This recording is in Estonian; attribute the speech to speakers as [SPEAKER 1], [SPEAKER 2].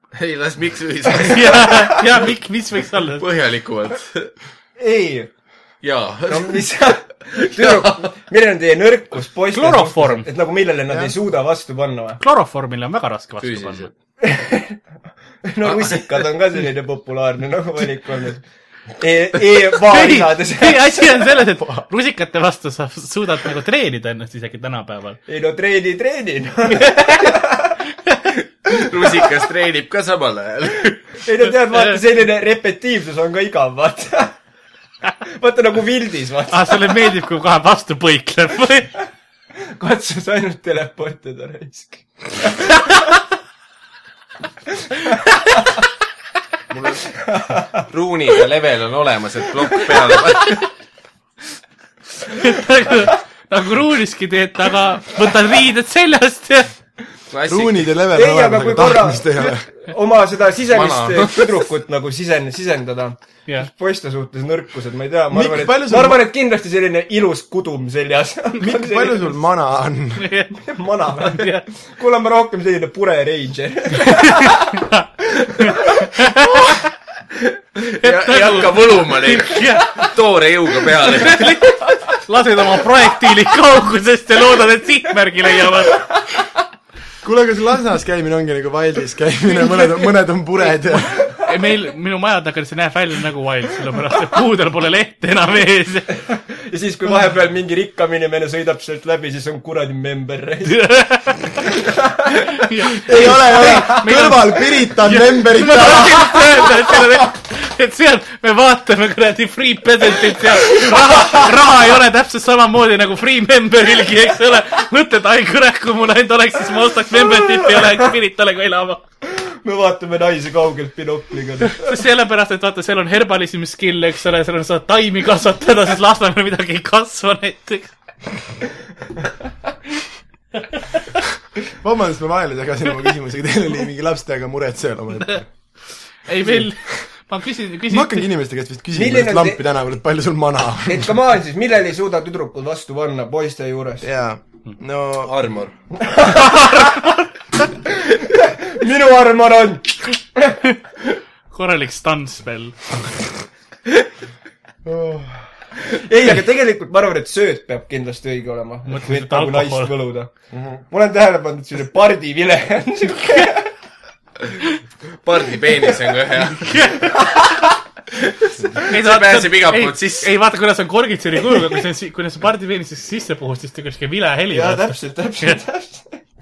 [SPEAKER 1] ei , las miks ühiselt
[SPEAKER 2] ja , ja Mikk , mis võiks olla ?
[SPEAKER 1] põhjalikumalt .
[SPEAKER 3] ei ,
[SPEAKER 1] jaa .
[SPEAKER 3] no mis sa , tüdruk , milline on teie nõrkus poiste
[SPEAKER 2] Kloroform.
[SPEAKER 3] suhtes, et nagu millele nad ja. ei suuda vastu panna või ?
[SPEAKER 2] kloroformile on väga raske vastu panna
[SPEAKER 1] füüsiliselt ..
[SPEAKER 3] no rusikad on ka selline populaarne nagu valik olnud e, . E-vaa
[SPEAKER 2] ei ,
[SPEAKER 3] lisades .
[SPEAKER 2] ei asi on selles , et rusikate vastu sa suudad nagu treenida ennast isegi tänapäeval .
[SPEAKER 3] ei no treeni , treeni no. .
[SPEAKER 1] rusikas treenib ka samal ajal .
[SPEAKER 3] ei no tead , vaata selline repetiivsus on ka igav , vaata . vaata nagu Vildis , vaata .
[SPEAKER 2] aa , Ah, sulle meeldib , kui kohe vastu põikleb või ?
[SPEAKER 3] katsus ainult teleportida raisk .
[SPEAKER 1] ruuniga level on olemas , et plokk peale panna .
[SPEAKER 2] nagu ruuniski teed , aga võtad riided seljast ja
[SPEAKER 4] ruunide level nagu
[SPEAKER 3] ei , aga kui korra , oma seda sisemist
[SPEAKER 4] Vana.
[SPEAKER 3] tüdrukut nagu sisen- , sisendada
[SPEAKER 2] jah .
[SPEAKER 3] poiste suhtes nõrkused , ma ei tea , ma
[SPEAKER 4] Mikk,
[SPEAKER 3] arvan ,
[SPEAKER 4] palju
[SPEAKER 3] et ,
[SPEAKER 4] sul-
[SPEAKER 3] ma arvan , et kindlasti selline ilus kudum seljas .
[SPEAKER 4] Mikk , palju sul mana on ?
[SPEAKER 3] mana või ? kuule , ma rohkem selline pure ranger .
[SPEAKER 1] ja ei hakka võluma neid toore jõuga peale .
[SPEAKER 2] lased oma projektiili kaugusest ja loodad , et sihtmärgi leiavad .
[SPEAKER 4] kuule , kas Lasnas käimine ongi nagu Wildis käimine , mõned , mõned on pured ja
[SPEAKER 2] ei meil , minu maja taga see näeb välja nagu wild , sellepärast et puudel pole lehte enam ees .
[SPEAKER 3] ja siis , kui vahepeal mingi rikkam inimene sõidab sealt läbi , siis on kuradi member .
[SPEAKER 4] ei ole , ei ole ,
[SPEAKER 2] Meil on-
[SPEAKER 4] kõrval Pirita memberid
[SPEAKER 2] ma
[SPEAKER 4] taha .
[SPEAKER 2] tahtsin just öelda , et seal on , et seal me vaatame kuradi free peasant'it ja raha , raha ei ole täpselt samamoodi nagu free member'ilgi , eks ole . mõtled , ai kurat , kui mul ainult oleks , siis ma ostaks member'it ja läheks Piritale ka elama .
[SPEAKER 3] me vaatame naisi kaugelt binokliga .
[SPEAKER 2] sellepärast , et vaata , seal on herbalism skill , eks ole , seal on , saad taimi kasvatada , siis Lasnamäel midagi ei kasva näiteks .
[SPEAKER 4] vabandust , ma vahele segasin oma küsimusega , teil oli mingi lapsega muretsejal omaette .
[SPEAKER 2] ei meil , ma küsin , küsin .
[SPEAKER 4] ma hakkangi inimeste käest vist küsima
[SPEAKER 3] Milline
[SPEAKER 4] pärast
[SPEAKER 3] on
[SPEAKER 4] lampi tänaval , et palju sul mana on .
[SPEAKER 3] et come on siis , millele ei suuda tüdrukud vastu panna poiste juures ?
[SPEAKER 4] jaa , no
[SPEAKER 1] armor .
[SPEAKER 3] minu armar on
[SPEAKER 2] korralik stuntspell .
[SPEAKER 3] ei , aga tegelikult ma arvan , et sööt peab kindlasti õige olema .
[SPEAKER 2] Mõtlesin, et
[SPEAKER 3] nagu naist
[SPEAKER 2] alkohol.
[SPEAKER 3] võluda . ma olen tähele pannud , et selline pardivile on siuke .
[SPEAKER 1] pardi peenis on ka hea .
[SPEAKER 2] see
[SPEAKER 1] pääseb igalt poolt sisse.
[SPEAKER 2] ei vaata , kuidas on korgitseri kujuga , kui see , kui see pardipeenis sisse puhus , siis tuli siuke vile heli .
[SPEAKER 3] jaa , täpselt , täpselt , täpselt .